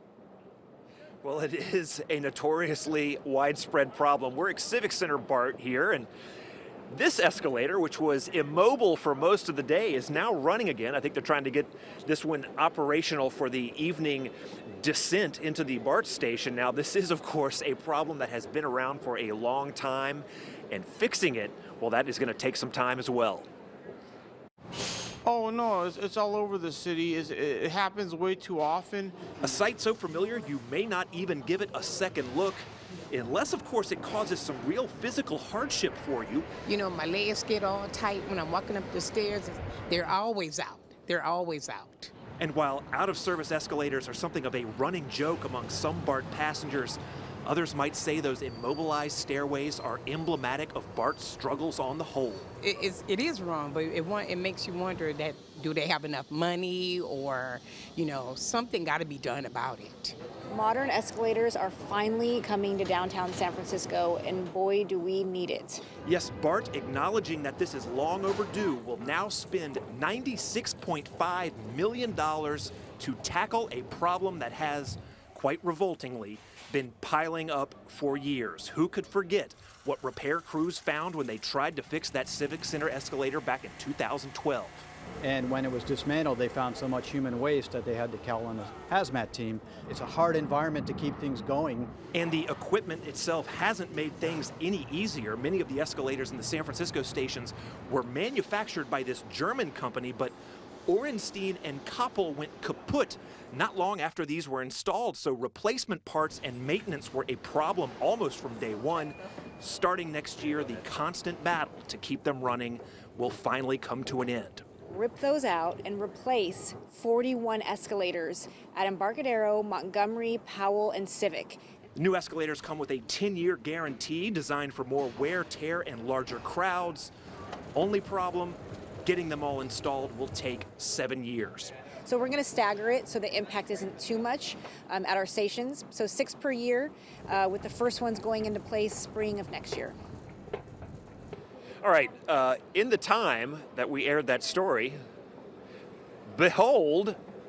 Well, it is a notoriously widespread problem. We're at Civic Center BART here, and this escalator, which was immobile for most of the day, is now running again. I think they're trying to get this one operational for the evening descent into the BART station. Now, this is, of course, a problem that has been around for a long time, and fixing it, well, that is going to take some time as well. Oh no, it's, it's all over the city. It's, it happens way too often. A sight so familiar you may not even give it a second look unless, of course, it causes some real physical hardship for you. You know, my legs get all tight when I'm walking up the stairs. They're always out. They're always out. And while out of service escalators are something of a running joke among some BART passengers, Others might say those immobilized stairways are emblematic of BART's struggles on the whole. It is, it is wrong, but it, it makes you wonder that do they have enough money or, you know, something got to be done about it. Modern escalators are finally coming to downtown San Francisco, and boy, do we need it. Yes, BART, acknowledging that this is long overdue, will now spend $96.5 million to tackle a problem that has quite revoltingly, been piling up for years. Who could forget what repair crews found when they tried to fix that Civic Center escalator back in 2012? And when it was dismantled, they found so much human waste that they had to call in a hazmat team. It's a hard environment to keep things going. And the equipment itself hasn't made things any easier. Many of the escalators in the San Francisco stations were manufactured by this German company, but Orenstein and Koppel went kaput not long after these were installed, so replacement parts and maintenance were a problem almost from day one. Starting next year, the constant battle to keep them running will finally come to an end. Rip those out and replace 41 escalators at Embarcadero, Montgomery, Powell, and Civic. New escalators come with a 10-year guarantee designed for more wear, tear, and larger crowds. Only problem, Getting them all installed will take seven years. So we're going to stagger it so the impact isn't too much um, at our stations. So six per year, uh, with the first ones going into place spring of next year. All right, uh, in the time that we aired that story, behold,